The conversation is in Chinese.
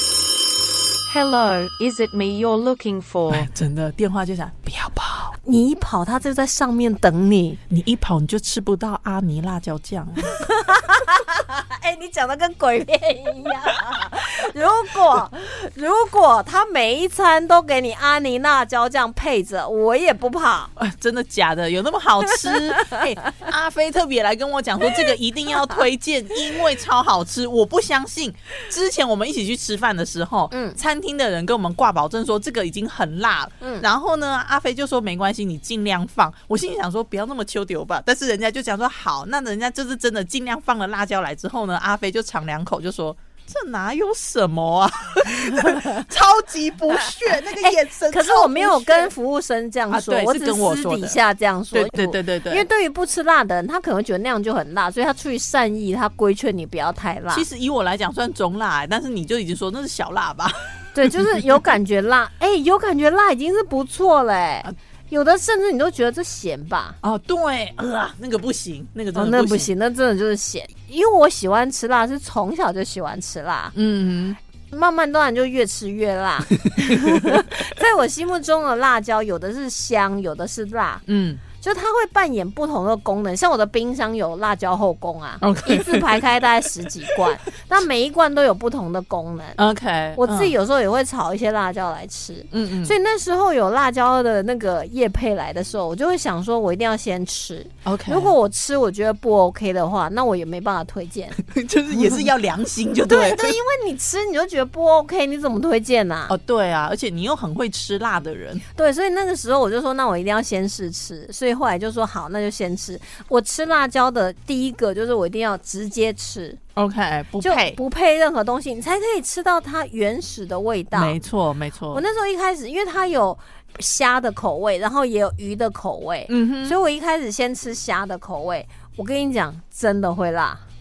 Hello, is it me you're looking for? 哦真的电话就想不要跑，你一跑，他就在上面等你。你一跑你就吃不到阿尼辣椒酱。哎、你讲的跟鬼片一样。 如果如果他每一餐都给你阿尼辣椒酱配着，我也不跑。啊， 真的假的？有那么好 吃？哎、阿飞特别来跟我讲说，这个一定要推荐，因为超好吃。我不相信，之前我们一起去吃饭的时候，嗯嗯，餐厅的人跟我们挂保证说这个已经很辣了，嗯嗯，然后呢，阿飞就说没关系，你尽量放。我心里想说不要那么丘丢吧，但是人家就讲说好，那人家就是真的尽量放了辣椒来之后呢，阿飞就尝两口就说。这哪有什么 啊，超级不屑那个眼神、哎可是我没有跟服务生这样说，啊对我是只跟我私说的底下这样说。对对对对对因为对于不吃辣的人，他可能会觉得那样就很辣，所以他出于善意，他规劝你不要太辣。其实以我来讲算中辣、但是你就已经说那是小辣吧？对，就是有感觉辣，哎、有感觉辣已经是不错嘞、啊有的甚至你都觉得这咸吧。哦，对，呃，那个不行，那个哦，真那的不不。行，那真的就是咸。因为我喜欢吃辣，是从小就喜欢吃辣，嗯，慢慢当然就越吃越 辣。 在我心目中的辣椒，有的是香，有的是辣，嗯，就它会扮演不同的功能。像我的冰箱有辣椒后宫啊嗯 OK 一字排开大概十几 罐，那每一罐都有不同的功能。嗯，OK，我自己，有时候也会炒一些辣椒来吃。嗯嗯，所以那时候有辣椒的那个叶配来的时候，我就会想说，我一定要先吃。 OK，如果我吃我觉得不 OK 的话，那我也没办法推荐。 就是也是要良心，就对 对。对，因为你吃你就觉得不 OK，你怎么推荐呐、哦，对啊，而且你又很会吃辣的人，对，所以那个时候我就说，那我一定要先试吃。所以后来就说好，那就先吃。我吃辣椒的第一个就是我一定要直接吃， ，OK，不就不配任何东西，你才可以吃到它原始的味道。没错，没错我，那时候一开始，因为它有虾的口味，然后也有鱼的口味，嗯哼所以我一开始先吃虾的口味。我跟你讲，真的会辣。